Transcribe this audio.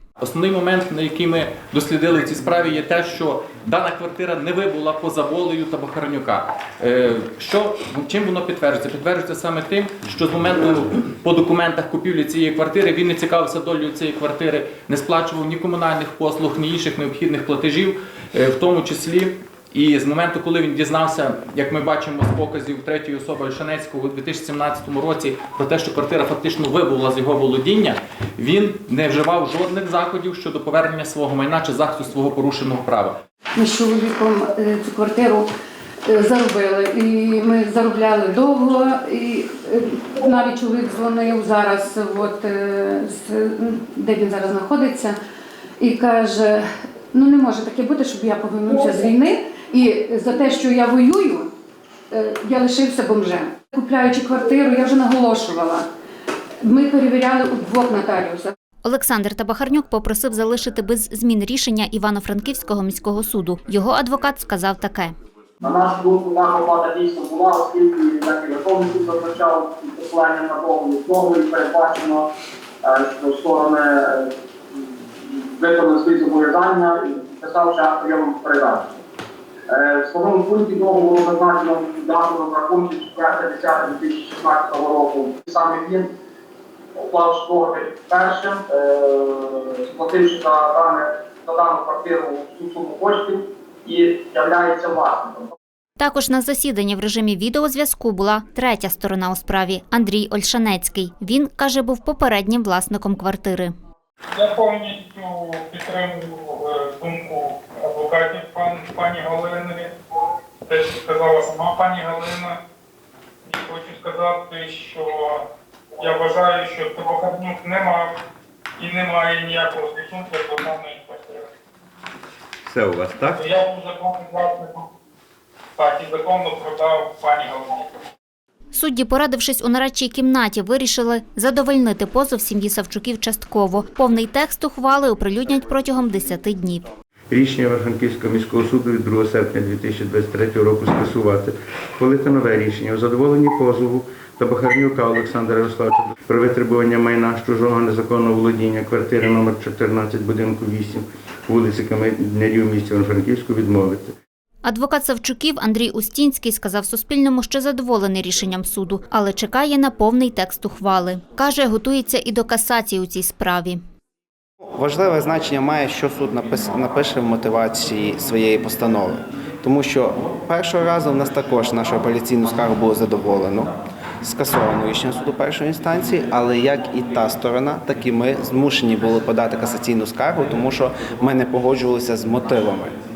Основний момент, на який ми дослідили в цій справі, є те, що дана квартира не вибула поза волею та Бахарнюка. Що чим воно підтверджується? Підтверджується саме тим, що з моменту по документах купівлі цієї квартири він не цікавився долею цієї квартири, не сплачував ні комунальних послуг, ні інших необхідних платежів, е, в тому числі. І з моменту, коли він дізнався, як ми бачимо з показів третьої особи Ольшанецького у 2017 році про те, що квартира фактично вибула з його володіння, він не вживав жодних заходів щодо повернення свого майна чи захисту свого порушеного права. Ми з чоловіком е, цю квартиру е, заробили. І ми заробляли довго. І е, навіть чоловік дзвонив зараз, от, де він зараз знаходиться, і каже: ну не може таке бути, щоб я повернувся з війни, і за те, що я воюю, е, я лишився бомжем. Купляючи квартиру, я вже наголошувала. Ми перевіряли у двох нотаріусах. Олександр Табахарнюк попросив залишити без змін рішення Івано-Франківського міського суду. Його адвокат сказав таке. На нашу думку, наша влада дійсно була, оскільки як і Верховний суд зазначав під посиланням на повну основу і передбачено, е, що сторони е, виконали свої зобов'язання і писавши акт прийому передачі. Е, В самому пункті договору зазначено дату розрахунку 4.10.2016 року. Саме він уклав договір першим, е, сплативши за, дане, за дану квартиру всю суму коштів і являється власником. Також на засіданні в режимі відеозв'язку була третя сторона у справі Андрій Ольшанецький. Він каже, був попереднім власником квартири. Я повністю підтримую е, думку адвокатів пан, пані Галини, те, що сказала сама пані Галина. І хочу сказати, що я вважаю, що Табахарнюк не мав і не має ніякого стосунку до даної квартири. Все у вас так? Я був законним власником, так, і законно продав пані Галині. Судді, порадившись у нарадчій кімнаті, вирішили задовольнити позов сім'ї Савчуків частково. Повний текст ухвали оприлюднять протягом 10 днів. Рішення Верховного міського суду від 2 серпня 2023 року скасувати, ухвалити нове рішення у задоволенні позову Табахарнюка Олександра Ярославовича про витребування майна з чужого незаконного володіння квартири номер 14 будинку 8 вулиці Каменярів місті Івано-Франківську відмовити. Адвокат Савчуків Андрій Устінський сказав Суспільному, що задоволений рішенням суду, але чекає на повний текст ухвали. Каже, готується і до касації у цій справі. Важливе значення має, що суд напише в мотивації своєї постанови. Тому що першого разу в нас також нашу апеляційну скаргу було задоволено, скасовано рішення суду першої інстанції, але як і та сторона, так і ми змушені були подати касаційну скаргу, тому що ми не погоджувалися з мотивами,